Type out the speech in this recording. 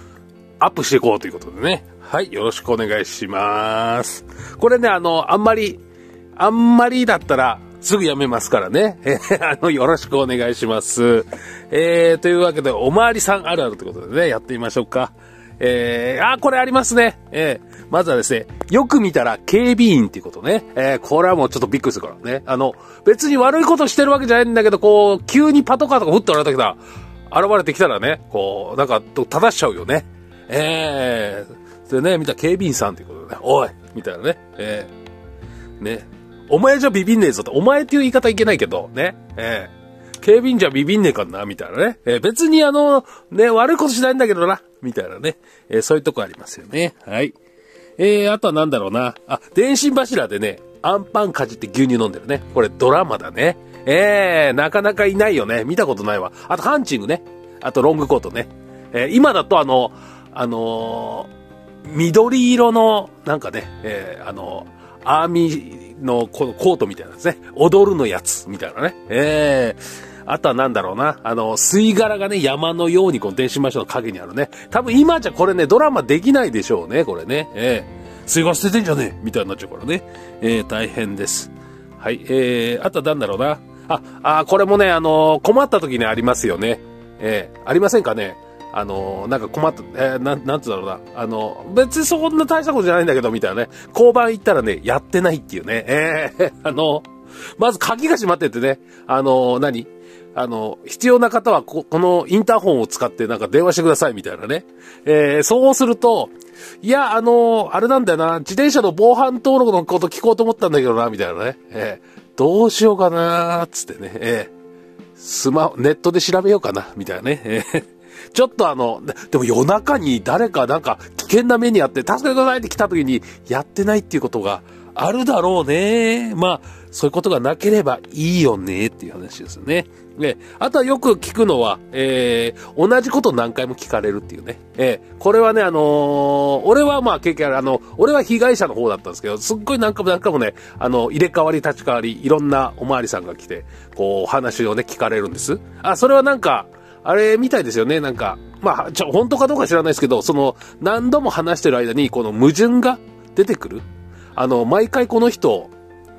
アップしていこうということでね。はい、よろしくお願いします。これね、あの、あんまり、あんまりだったら、すぐやめますからね。えーあの、よろしくお願いします。えー、というわけで、おまわりさんあるあるということでね、やってみましょうか。えー、あ、これありますね。えー、まずはですね、よく見たら警備員っていうことね。えー、これはもうちょっとびっくりするからね。あの、別に悪いことしてるわけじゃないんだけど、こう、急にパトカーとかふっと現れてきた、現れてきたらね、こう、なんか、正しちゃうよね。ええー、でね、見た警備員さんということでね、おいみたいなね。えー、ね。お前じゃビビんねえぞって、お前っていう言い方いけないけど、ね。えー警備員じゃビビんねえかなみたいなね。えー別にあの、ね、悪いことしないんだけどな。みたいなね。えーそういうとこありますよね。はい。えー、あとはなんだろうな。あ、電信柱でね、アンパンかじって牛乳飲んでるね。これドラマだね。えー、なかなかいないよね。見たことないわ。あとハンチングね。あとロングコートね。えー今だとあの、あのー緑色の、なんかね、えーあのアーミーのこのコートみたいなやつね。踊るのやつ、みたいなね。えーあとはなんだろうな。あの、吸い殻がね、山のようにこの電信柱の影にあるね。多分今じゃこれね、ドラマできないでしょうね、これね。ええ吸い殻捨ててんじゃねえみたいになっちゃうからね。えー大変です。はい。えー、あとはなんだろうな。あ、あ、これもね、あの困った時にありますよね。えーありませんかねあのなんか困った、えーなん、なんつうだろうな。あの別にそんな大したことじゃないんだけど、みたいなね。交番行ったらね、やってないっていうね。えー あのまず鍵が閉まっててね、あの何？あの、必要な方はこ、このインターホンを使ってなんか電話してくださいみたいなね。えーそうすると、いや、あのあれなんだよな、自転車の防犯登録のこと聞こうと思ったんだけどな、みたいなね。えーどうしようかな、つってね。えースマホ、ネットで調べようかな、みたいなね。えーちょっとあの、でも夜中に誰かなんか危険な目にあって助けてくださいって来た時にやってないっていうことがあるだろうね。まあ、そういうことがなければいいよねっていう話ですよね。で、あとはよく聞くのは、えー、同じこと何回も聞かれるっていうね。えー、これはね、あのー俺はまあ経験あ、の、俺は被害者の方だったんですけど、すっごい何回も何回もね、あの、入れ替わり立ち替わり、いろんなおまわりさんが来て、こう、話をね、聞かれるんです。あ、それはなんか、あれみたいですよね。なんか、まあ、ちょ、本当かどうか知らないですけど、その、何度も話してる間に、この矛盾が出てくる。あの、毎回この人、